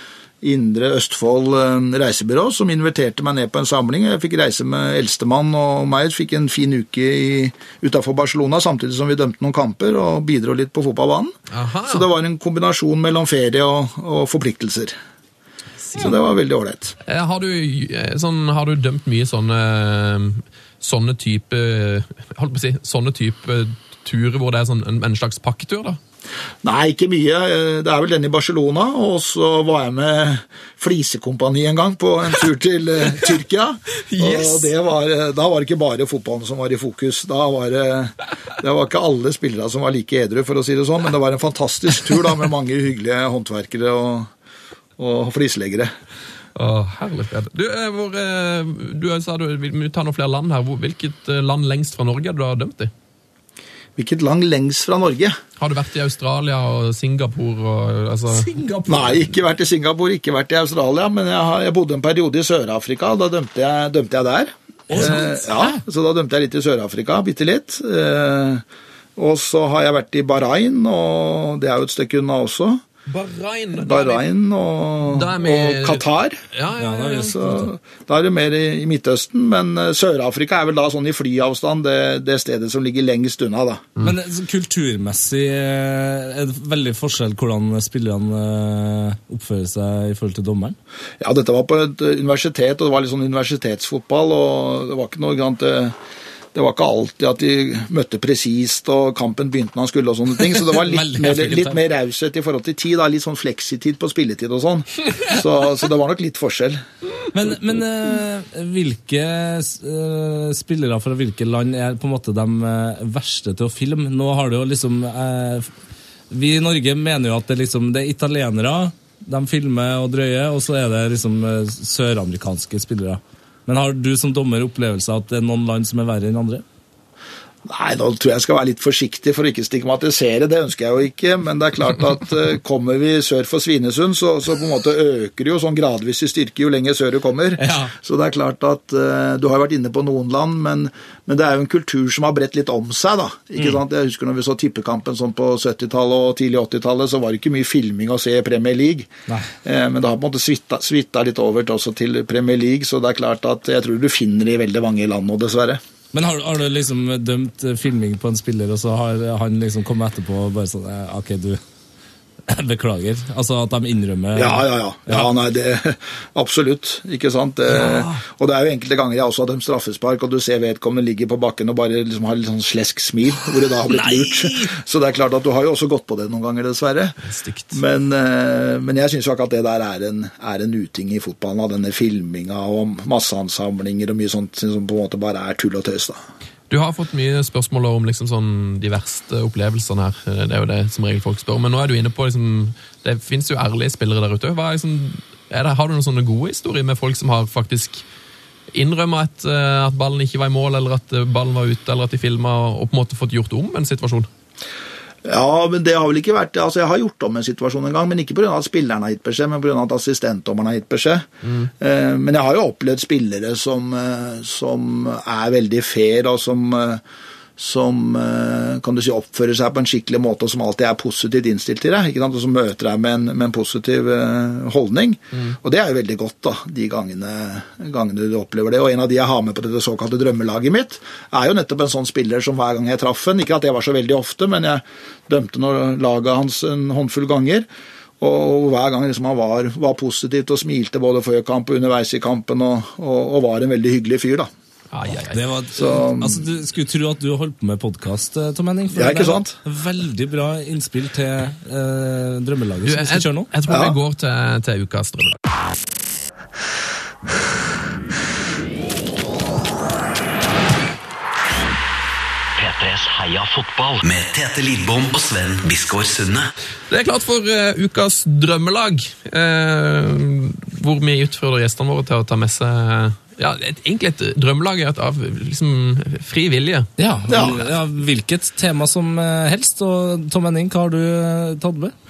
Indre Østfold eh, reisebyrå, som inviterte meg ned på en samling. Jeg fikk reise med eldstemann og meg, fikk en fin uke utafor Barcelona, samtidig som vi dømte noen kamper og bidro litt på fotballbanen. Aha. Så det var en kombinasjon mellom ferie og, og forpliktelser. Så det var veldig ålreit. Eh, har, eh, sånn, har, du dømt mye sånne, sånne type Holdt på å si, sånne type turer hvor det er sånn, en slags pakketur, da? Nei, ikke mye. Det er vel den i Barcelona. Og så var jeg med Flisekompani en gang på en tur til uh, Tyrkia. yes. Og var, eh, da var det ikke bare fotballen som var i fokus. Da var det, det var ikke alle spillere som var like edru, for å si det sånn, men det var en fantastisk tur da, med mange hyggelige håndverkere og, og fliseleggere. Å, herlig fred. Du, hvor, du sa du vil ta noen flere land her. Hvilket land lengst fra Norge er du har dømt i? Hvilket land lengst fra Norge? Har du vært i Australia og Singapore? Og, altså... Singapore? Nei, ikke vært i Singapore, ikke vært i Australia. Men jeg, har, jeg bodde en periode i Sør-Afrika. Da dømte jeg, dømte jeg der. Eh, ja, Så da dømte jeg litt i Sør-Afrika, bitte litt. Eh, og så har jeg vært i Bahrain, og det er jo et stykke unna også. Bahrain, Bahrain og, og, Qatar. Ja, ja, ja, så, da er det mer i, i Midtøsten, men uh, Sør-Afrika er vel da sånn i flyavstand det, det, stedet som ligger lengst unna. da. Mm. Men uh, kulturmessig uh, er det veldig forskjell hvordan spillerne oppfører seg i forhold til dommeren? Ja, dette var på et universitet, og det var litt sånn universitetsfotball, og det var ikke noe grann det var ikke alltid at de møtte presist, og kampen begynte når han skulle, og sånne ting. Så det var litt mer, litt mer raushet i forhold til tid. Da. Litt sånn fleksitid på spilletid og sånn. Så, så, det var nok litt forskjell. Men, men uh, hvilke uh, spillere fra hvilke land er på en måte de uh, verste til å filme? Nå har du jo liksom Vi i Norge mener jo at det, liksom, det er italienere. De filmer og drøyer, og så er det liksom søramerikanske spillere. Men har du som dommer opplevelse at det er noen land som er verre enn andre? Nei, nå tror jeg jeg skal være litt forsiktig for å ikke stigmatisere, det ønsker jeg jo ikke. Men det er klart at eh, kommer vi sør for Svinesund, så, så på en måte øker det jo sånn gradvis i styrke jo lenger sør du kommer. Ja. Så det er klart at eh, Du har vært inne på noen land, men, men det er jo en kultur som har bredt litt om seg, da. Ikke sant? Jeg husker når vi så tippekampen sånn på 70-tallet og tidlig 80-tallet, så var det ikke mye filming å se i Premier League. Nei. Eh, Men det har på en måte svitta, svitta litt over til, også til Premier League, så det er klart at jeg tror du finner det i veldig mange land nå, dessverre. Men har, har du liksom dømt eh, filming på en spiller, og så har han liksom kommet etterpå og bare sånn eh, Ok, du Beklager. Altså at de innrømmer Ja, ja, ja. ja nei, det, absolutt. Ikke sant? Det, Og det er jo enkelte ganger jeg også har dem straffespark, og du ser vedkommende ligger på bakken og bare liksom har litt sånn slesk smil, hvor det da har blitt lurt. Så det er klart at du har jo også gått på det noen ganger, dessverre. Stygt. Men, eh, men jeg syns jo akkurat det der er en, er en uting i fotballen, av denne filminga og masseansamlinger og mye sånt som på en måte bare er tull og tøys. da. Du har fått mye spørsmål om liksom sånn, de verste opplevelsene her. Det er jo det som regel folk spør. Men nå er du inne på liksom, Det fins jo ærlige spillere der ute. Liksom, det, har du noen sånne gode historier med folk som har faktisk innrømma at, eh, at ballen ikke var i mål, eller at eh, ballen var ute, eller at de filma, og på en måte fått gjort om en situasjon? Ja, men det har vel ikke vært Altså, jeg har gjort om en situasjon en gang, men ikke pga. at spilleren har gitt beskjed, men pga. at assistentdommeren har gitt beskjed. Eh, men jeg har jo opplevd spillere som, eh, som er veldig fair, og som, eh, som eh, kan du si, oppfører seg på en skikkelig måte, og som alltid er positivt innstilt til deg. ikke sant? Og som møter deg med en, med en positiv holdning. holdning. Og det er jo veldig godt, da, de gangene, gangene du opplever det. Og en av de jeg har med på dette såkalte drømmelaget mitt, er jo nettopp en sånn spiller som hver gang jeg traff en Ikke at det var så veldig ofte, men jeg dømte nå laget hans en håndfull ganger. Og hver gang liksom han var, var positivt og smilte både før kamp og underveis i kampen, og, og, og var en veldig hyggelig fyr, da. Ai, ai, ai. Det var, Så- altså, Du skulle tro at du holdt på med podkast, Tom Henning. for Ja, ikke sant? Veldig bra innspill til eh, drømmelaget Du, som vi skal kjøre nå. jeg tror Ja. vi går til, til ukas drømmelag. P3s Heia fotball med Tete Lidbom og Sven Biskår Sunde. Det er klart for uh, ukas drømmelag, uh, hvor vi utfordrer gjestene våre til å ta med seg ja, et, egentlig et drømmelag er av liksom, fri vilje. Ja, Ja. ja, Hvilket tema som eh, helst. Og Tom Henning, hva har du eh, tatt med?